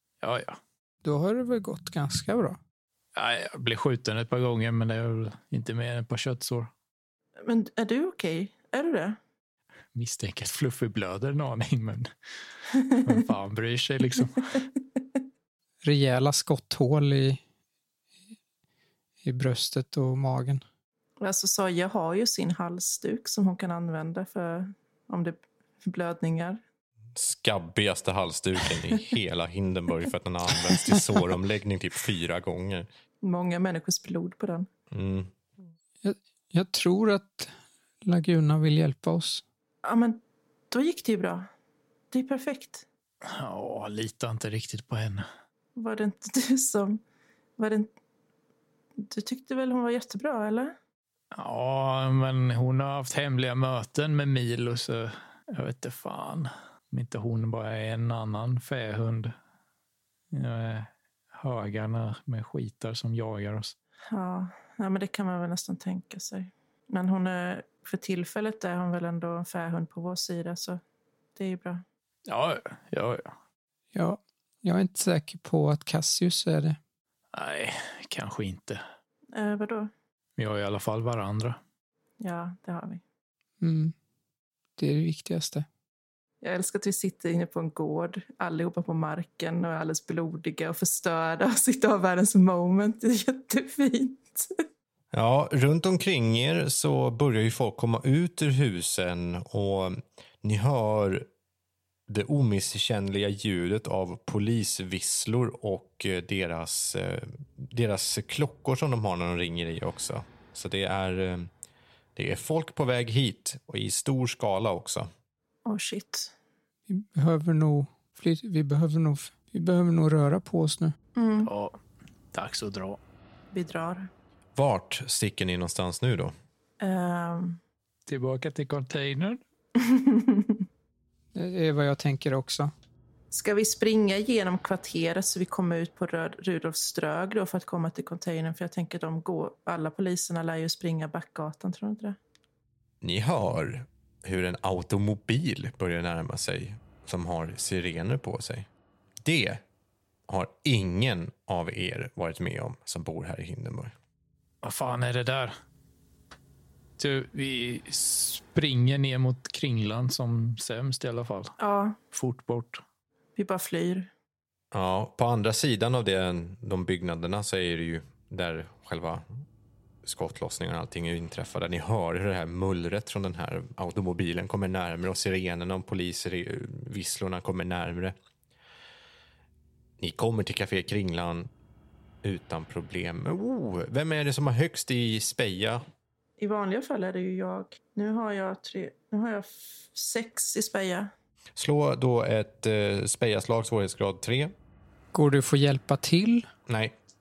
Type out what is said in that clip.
Ja, ja. Då har det väl gått ganska bra. Ja, Jag blev skjuten ett par gånger, men det är väl inte mer än ett par köttsår. Men är du okej? Är du det? Misstänker att Fluffy blöder en aning, men vem fan bryr sig liksom? rejäla skotthål i, i bröstet och magen. Alltså Soja har ju sin halsduk som hon kan använda för om det för blödningar. Skabbigaste halsduken i hela Hindenburg för att den har använts till såromläggning typ fyra gånger. Många människors blod på den. Mm. Jag tror att Laguna vill hjälpa oss. Ja, men då gick det ju bra. Det är perfekt. Ja, litar inte riktigt på henne. Var det inte du som... Var det inte... Du tyckte väl hon var jättebra, eller? Ja, men hon har haft hemliga möten med Milo, så jag vet inte fan. Om inte hon bara är en annan fähund. Eh, Högarna med skitar som jagar oss. Ja, ja, men det kan man väl nästan tänka sig. Men hon är, för tillfället är hon väl ändå en fähund på vår sida, så det är ju bra. Ja, ja, ja. Ja, jag är inte säker på att Cassius är det. Nej, kanske inte. Eh, vadå? Vi har i alla fall varandra. Ja, det har vi. Mm. Det är det viktigaste. Jag älskar att vi sitter inne på en gård, allihopa på marken och är alldeles blodiga och förstörda och sitter och har världens moment. Det är jättefint. Ja, runt omkring er så börjar ju folk komma ut ur husen och ni hör det omissigenliga ljudet av polisvisslor och eh, deras, eh, deras klockor som de har när de ringer i också. Så det är, eh, det är folk på väg hit och i stor skala också. Åh, Oh, shit. Vi behöver nog, flyt, vi behöver nog, vi behöver nog röra på oss nu. Mm. Ja, dags att dra. Vi drar. Vart sticker ni någonstans nu då? Ehm, Tillbaka till containern. Det är vad jag tänker också. Ska vi springa genom kvarteret så vi kommer ut på Röd- Rudolfsströg då för att komma till containern? För jag tänker de går, alla poliserna lär ju springa backgatan, tror du inte det? Ni hör hur en automobil börjar närma sig som har sirener på sig. Det har ingen av er varit med om som bor här i Hindenburg. Vad fan är det där? Du, vi springer ner mot kringlan som sämst i alla fall. Ja, Fort bort. vi bara flyr. Ja, på andra sidan av den, de byggnaderna så är det ju där själva skottlossningen och allting inträffar. Där ni hör hur det här mullret från den här automobilen kommer närmare och sirenerna och polisvisslorna kommer närmare. Ni kommer till Café Kringlan utan problem. Oh, vem är det som har högst i speja? I vanliga fall är det ju jag. Nu har jag, tre, nu har jag f- sex i speja. Slå då ett eh, spejaslag svårighetsgrad 3. Går du få hjälpa till? Nej,